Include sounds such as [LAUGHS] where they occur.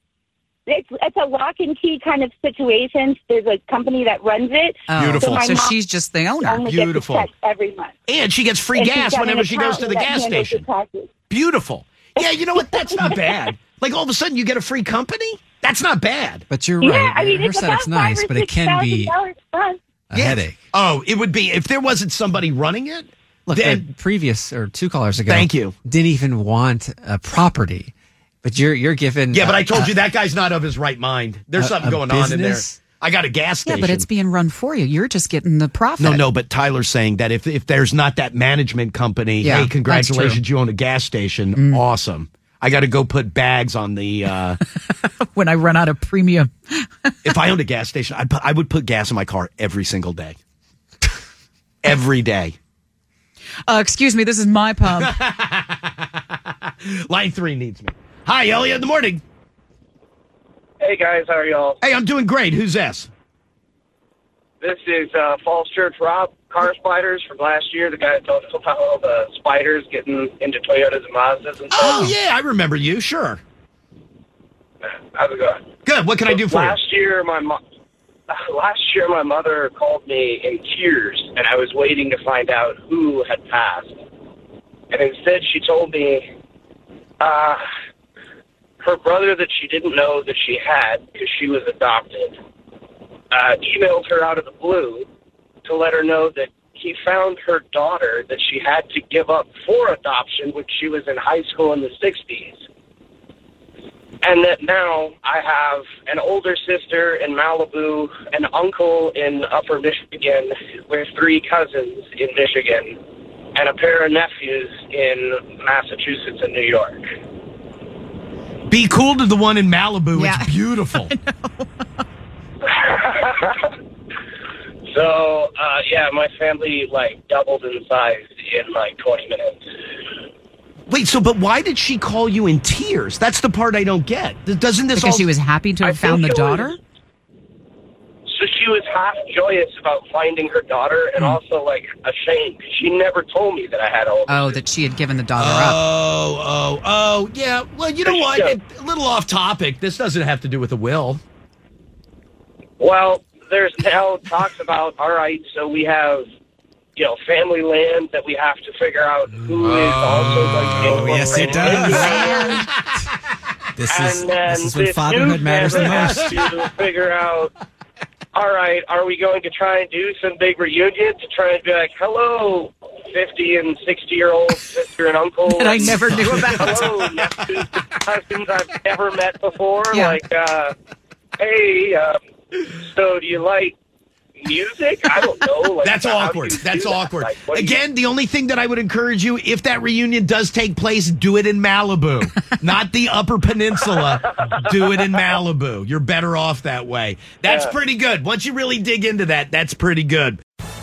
It's it's a lock and key kind of situation. There's a company that runs it. Beautiful. Oh, So So my mom- she's just the She owner. only gets a Beautiful. check every month. And she gets free And she's gas got an whenever she goes to the accountant that gas handles the station. taxes. Beautiful. Yeah, you know what? That's [LAUGHS] not bad. Like all of a sudden you get a free company? That's not bad. But you're Yeah, right. I mean, Her it's setup's about nice, five or but it six can be thousand dollars a Yeah. headache. Oh, it would be if there wasn't somebody running it. Look, then- the uh, previous or two callers ago, Thank you. Didn't even want a property, but you're you're given. yeah, but uh, I told uh, you that guy's not of his right mind. There's a- something a going on in there. business? I got a gas Yeah, station. but it's being run for you. You're just getting the profit. no, no. But Tyler's saying that if if there's not that management company, Yeah, hey, that's congratulations, you own a gas station. Mm. Awesome. I got to go put bags on [LAUGHS] the. Uh, [LAUGHS] When I run out of premium. if I owned a gas station, I'd put, I would put gas in my car every single day. every day. Uh, excuse me, this is [LAUGHS] my pump. Line three needs me. Hi, Elliot. in the morning. Hey guys, how are y'all? Hey, I'm doing great. Who's this? This is uh, Falls Church Rob, car spiders from last year. The guy that told us about all the spiders getting into Toyotas and Mazdas and stuff. Oh yeah, I remember you. Sure. How's it going? Good. What can I do for you? last year, my mo- last year my mother called me in tears, and I was waiting to find out who had passed. And instead, she told me uh, her brother that she didn't know that she had because she was adopted uh, emailed her out of the blue to let her know that he found her daughter that she had to give up for adoption when she was in high school in the 60s. And that now I have an older sister in Malibu, an uncle in upper Michigan, with three cousins in Michigan, and a pair of nephews in Massachusetts and New York. Be cool to the one in Malibu. Yeah. It's beautiful. So, uh, yeah, my family like doubled in size in like 20 minutes. Wait, so but why did she call you in tears? That's the part I don't get. Th- Doesn't this Because all she was happy to I have found the think it daughter? was- So she was half joyous about finding her daughter Hmm. and also like ashamed. She never told me that I had all. Oh, that she had given the daughter up. Oh, oh, oh, yeah. Well, you know what? Yeah. It, a little off topic. This doesn't have to do with a will. Well, there's now talks about all right. So we have you know family land that we have to figure out who is also like. Oh, yes, it [LAUGHS] incorporated does. into that. This And is then this is when this fatherhood new matters the family most. has to figure out. All right, are we going to try and do some big reunion to try and be like, hello, fifty and sixty year old sister [LAUGHS] and uncle That I never knew about. Hello, nephews and cousins I've never met before. Yeah. Like, uh, hey, um, so do you like music? I don't know. Like, That's how do awkward. you do That's that? awkward. Like, what do you- Again, the only thing that I would encourage you, if that reunion does take place, do it in [LAUGHS] Malibu, not the Upper Peninsula. do it in Malibu. You're better off that way. That's pretty good. Once you really dig into that, that's pretty good.